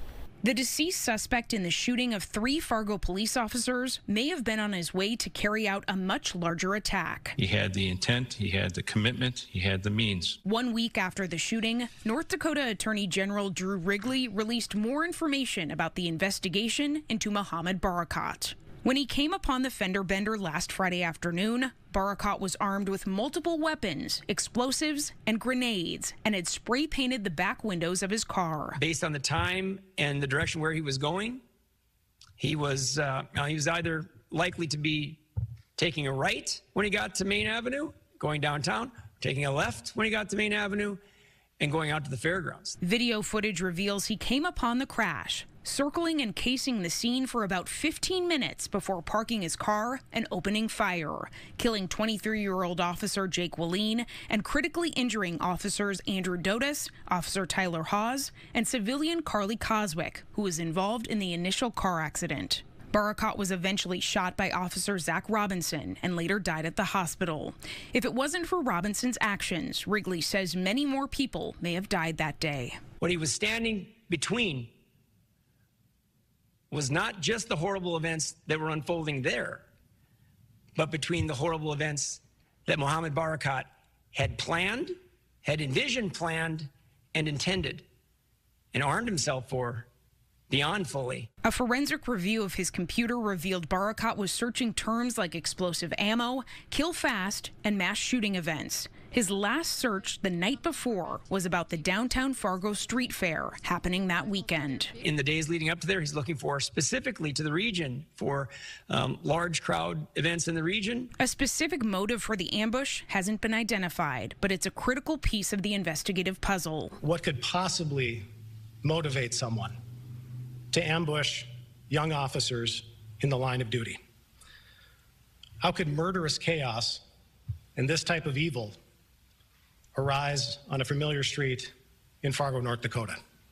The deceased suspect in the shooting of three Fargo police officers may have been on his way to carry out a much larger attack. He had the intent, he had the commitment, he had the means. One week after the shooting, North Dakota Attorney General Drew Wrigley released more information about the investigation into Mohamad Barakat. When he came upon the fender bender last Friday afternoon, Barakat was armed with multiple weapons, explosives, and grenades, and had spray painted the back windows of his car. Based on the time and the direction where he was going, he was uh, he was either likely to be taking a right when he got to Main Avenue, going downtown, taking a left when he got to Main Avenue, and going out to the fairgrounds. Video footage reveals he came upon the crash, circling and casing the scene for about 15 minutes before parking his car and opening fire, killing 23 year old officer Jake Wallin and critically injuring officers Andrew Dotas, Officer Tyler Hawes, and civilian Karlee Koswick, who was involved in the initial car accident. Barakat was eventually shot by Officer Zach Robinson and later died at the hospital. If it wasn't for Robinson's actions, Wrigley says many more people may have died that day. What he was standing between was not just the horrible events that were unfolding there, but between the horrible events that Mohamad Barakat had planned, had envisioned, planned, and intended, and armed himself for beyond fully. A forensic review of his computer revealed Barakat was searching terms like explosive ammo, kill fast, and mass shooting events. His last search the night before was about the downtown Fargo street fair happening that weekend. In the days leading up to there, he's looking for specifically to the region for um, large crowd events in the region. A specific motive for the ambush hasn't been identified, but it's a critical piece of the investigative puzzle. What could possibly motivate someone? To ambush young officers in the line of duty? How could murderous chaos and this type of evil arise on a familiar street in Fargo, North Dakota?